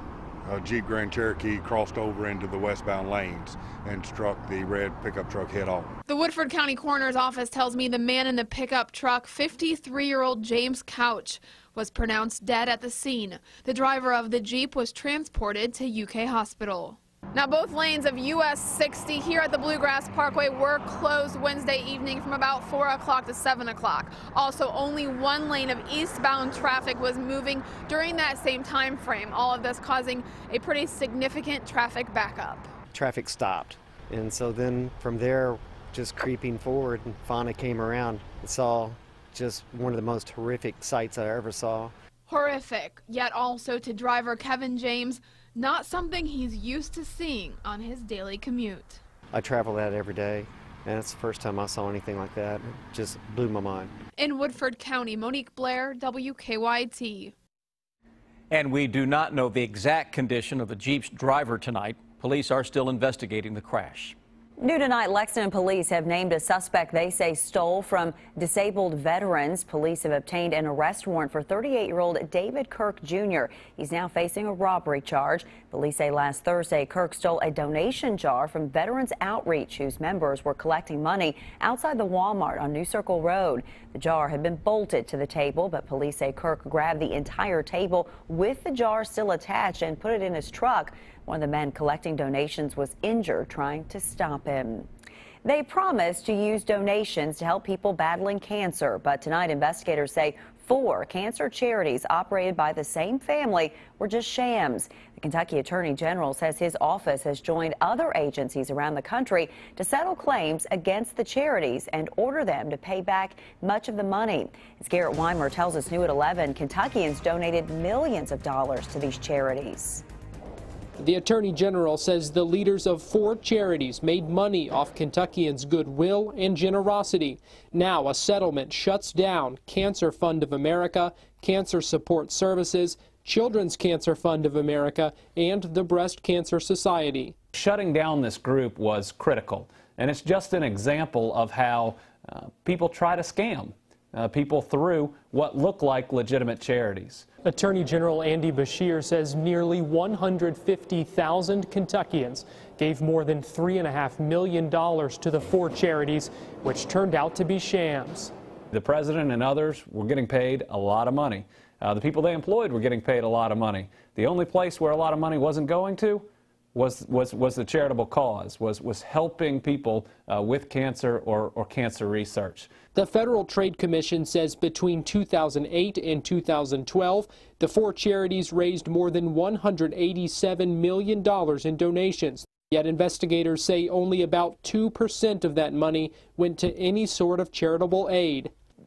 uh, Jeep Grand Cherokee crossed over into the westbound lanes and struck the red pickup truck head on. The Woodford County Coroner's Office tells me the man in the pickup truck, 53-year-old James Couch, was pronounced dead at the scene. The driver of the Jeep was transported to UK Hospital. Now, both lanes of US 60 here at the Bluegrass Parkway were closed Wednesday evening from about 4 o'clock to 7 o'clock. Also, only one lane of eastbound traffic was moving during that same time frame. All of this causing a pretty significant traffic backup. Traffic stopped. And so then from there, just creeping forward, Fauna came around and saw just one of the most horrific sights I ever saw. Horrific, yet also to driver Kevin James, not something he's used to seeing on his daily commute. I travel that every day, and it's the first time I saw anything like that. It just blew my mind. In Woodford County, Monique Blair, WKYT. And we do not know the exact condition of the Jeep's driver tonight. Police are still investigating the crash. New tonight, Lexington police have named a suspect they say stole from disabled veterans. Police have obtained an arrest warrant for 38-year-old David Kirk Jr. He's now facing a robbery charge. Police say last Thursday, Kirk stole a donation jar from Veterans Outreach, whose members were collecting money outside the Walmart on New Circle Road. The jar had been bolted to the table, but police say Kirk grabbed the entire table with the jar still attached and put it in his truck. One of the men collecting donations was injured trying to stop him. They promised to use donations to help people battling cancer, but tonight investigators say four cancer charities operated by the same family were just shams. The Kentucky Attorney General says his office has joined other agencies around the country to settle claims against the charities and order them to pay back much of the money. As Garrett Wymer tells us new at 11, Kentuckians donated millions of dollars to these charities. The Attorney General says the leaders of four charities made money off Kentuckians' goodwill and generosity. Now a settlement shuts down Cancer Fund of America, Cancer Support Services, Children's Cancer Fund of America, and the Breast Cancer Society. Shutting down this group was critical, and it's just an example of how uh, people try to scam uh, people through what look like legitimate charities. Attorney General Andy Beshear says nearly 150,000 Kentuckians gave more than $3.5 million to the four charities, which turned out to be shams. The president and others were getting paid a lot of money. Uh, the people they employed were getting paid a lot of money. The only place where a lot of money wasn't going to was, was, was the charitable cause, was, was helping people uh, with cancer or, or cancer research. The Federal Trade Commission says between 2008 and 2012, the four charities raised more than $187 million in donations. Yet investigators say only about 2% of that money went to any sort of charitable aid.